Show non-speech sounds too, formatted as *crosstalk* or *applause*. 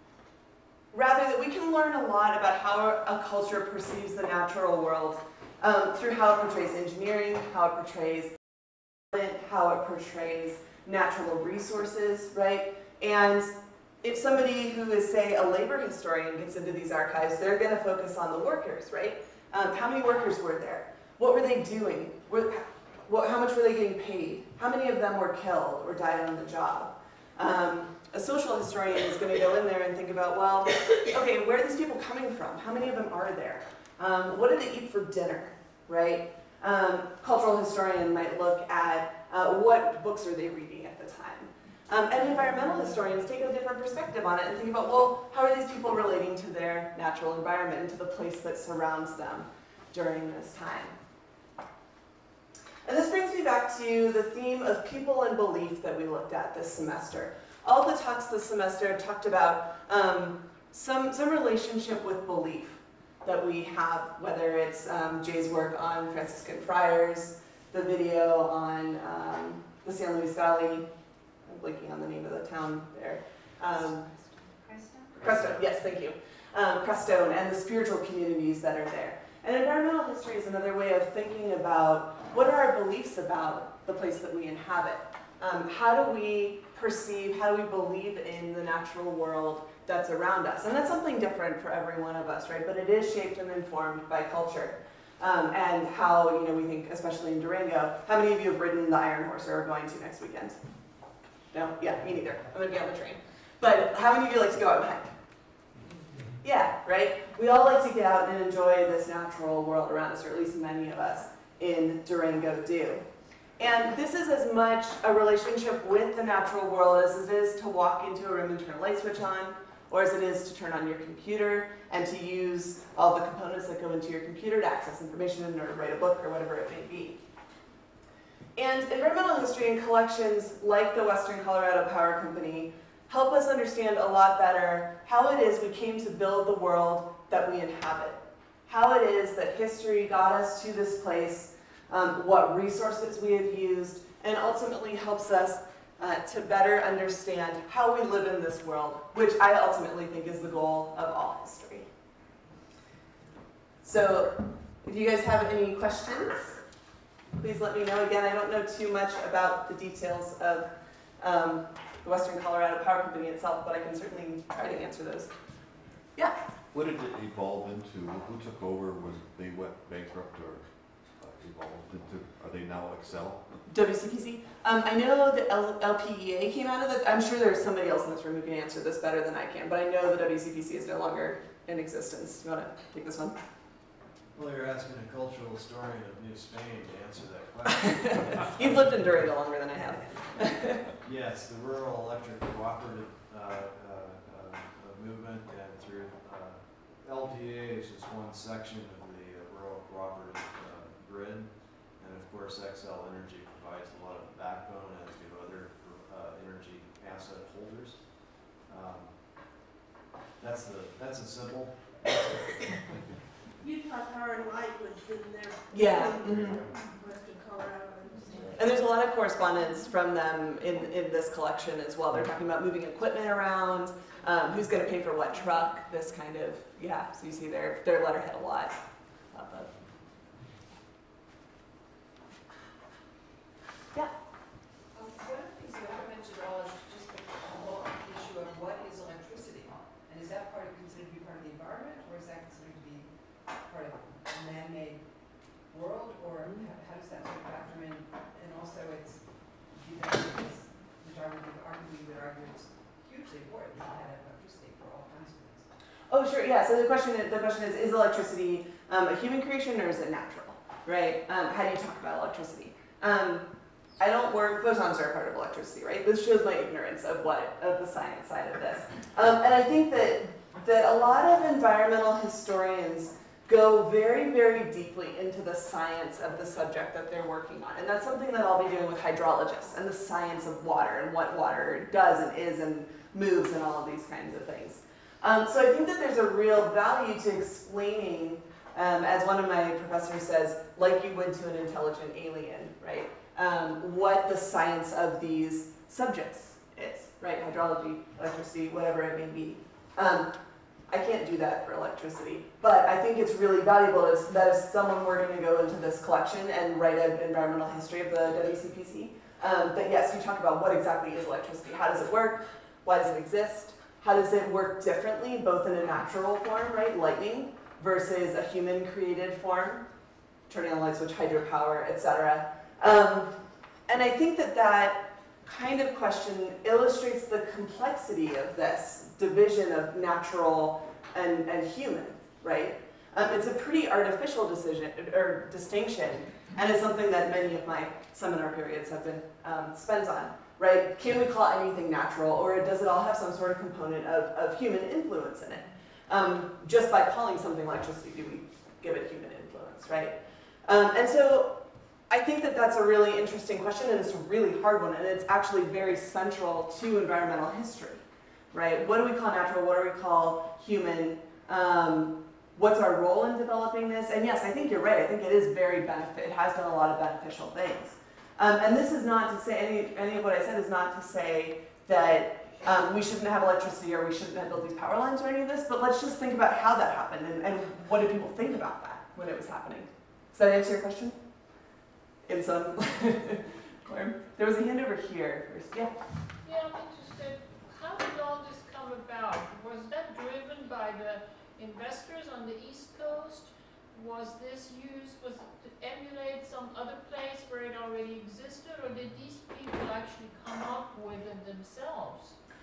rather that we can learn a lot about how a culture perceives the natural world um, through how it portrays engineering, how it portrays how it portrays natural resources, right? And if somebody who is, say, a labor historian gets into these archives, they're going to focus on the workers, right? Um, how many workers were there? What were they doing? Were, what, how much were they getting paid? How many of them were killed or died on the job? Um, a social historian is going to go in there and think about, well, okay, where are these people coming from? How many of them are there? Um, what do they eat for dinner, right? Um, cultural historian might look at uh, what books are they reading at the time. Um, and environmental historians take a different perspective on it and think about, well, how are these people relating to their natural environment and to the place that surrounds them during this time? And this brings me back to the theme of people and belief that we looked at this semester. All the talks this semester talked about um, some, some relationship with belief that we have, whether it's um, Jay's work on Franciscan friars, the video on um, the San Luis Valley, I'm blinking on the name of the town there. Um, Crestone, yes, thank you. Um, Crestone and the spiritual communities that are there. And environmental history is another way of thinking about what are our beliefs about the place that we inhabit. Um, how do we perceive, how do we believe in the natural world that's around us? And that's something different for every one of us, right? But it is shaped and informed by culture. Um, and how, you know, we think, especially in Durango, how many of you have ridden the Iron Horse or are going to next weekend? No? Yeah, me neither. I'm gonna be on the train. But how many of you like to go out and hike? Yeah, right? We all like to get out and enjoy this natural world around us, or at least many of us in Durango do. And this is as much a relationship with the natural world as it is to walk into a room and turn a light switch on, or as it is to turn on your computer and to use all the components that go into your computer to access information or to write a book or whatever it may be. And environmental history and collections like the Western Colorado Power Company help us understand a lot better how it is we came to build the world that we inhabit. How it is that history got us to this place, um, what resources we have used, and ultimately helps us uh, to better understand how we live in this world, which I ultimately think is the goal of all history. So, if you guys have any questions, please let me know. Again, I don't know too much about the details of um, the Western Colorado Power Company itself, but I can certainly try to answer those. Yeah. What did it evolve into? Who took over? Was they went bankrupt or uh, evolved into? Are they now Xcel? WCPC. Um, I know the L- LPEA came out of the. I'm sure there's somebody else in this room who can answer this better than I can, but I know the WCPC is no longer in existence. You want to take this one? Well, you're asking a cultural historian of New Spain to answer that *laughs* question. You've lived in Durango longer than I have. *laughs* yes, the Rural Electric Cooperative uh, uh, uh, movement and through uh, LPA is just one section of the uh, Rural Cooperative uh, grid. And of course, Xcel Energy provides a lot of backbone as do other uh, energy asset holders. Um, that's the that's a simple. Utah Power and Light was in there. Yeah. in mhm. Western Colorado. And there's a lot of correspondence from them in, in this collection as well. They're talking about moving equipment around, um, who's going to pay for what truck, this kind of, yeah. So you see their, their letterhead a lot. pop up. Yeah. Um, One of the things you haven't mentioned at all is just the whole issue of what is electricity? And is that part of, considered to be part of the environment, or is that considered to be part of a man-made world, or how how does that sort of factor in? And also, it's, you know, it's, which I would argue, we would argue it's hugely important to have electricity for all kinds of things. Oh, sure. Yeah. So the question, the question is, is electricity um, a human creation or is it natural, right? Um, how do you talk about electricity? Um, I don't work, photons are a part of electricity, right? This shows my ignorance of what, of the science side of this. Um, and I think that, that a lot of environmental historians go very, very deeply into the science of the subject that they're working on. And that's something that I'll be doing with hydrologists and the science of water and what water does and is and moves and all of these kinds of things. Um, so I think that there's a real value to explaining, um, as one of my professors says, like you would to an intelligent alien, right? Um, what the science of these subjects is, right? Hydrology, electricity, whatever it may be. Um, I can't do that for electricity, but I think it's really valuable is that if someone were going to go into this collection and write an environmental history of the WCPC, um, that yes, you talk about what exactly is electricity, how does it work, why does it exist, how does it work differently, both in a natural form, right, lightning, versus a human-created form, turning on light switch, hydropower, etc. Um, and I think that that kind of question illustrates the complexity of this division of natural and, and human, right? Um, it's a pretty artificial decision or distinction, and it's something that many of my seminar periods have been um, spent on, right? Can we call anything natural, or does it all have some sort of component of, of human influence in it? Um, just by calling something electricity, do we give it human influence, right? Um, and so I think that that's a really interesting question, and it's a really hard one, and it's actually very central to environmental history, right? What do we call natural? What do we call human? Um, what's our role in developing this? And yes, I think you're right. I think it is very benefit. It has done a lot of beneficial things. Um, and this is not to say any any of what I said is not to say that um, we shouldn't have electricity or we shouldn't have built these power lines or any of this. But let's just think about how that happened and, and what did people think about that when it was happening. Does that answer your question? In some *laughs* form. There was a hand over here first. Yeah. Yeah, I'm interested, how did all this come about? Was that driven by the investors on the East Coast? Was this used, was to emulate some other place where it already existed, or did these people actually come up with it themselves?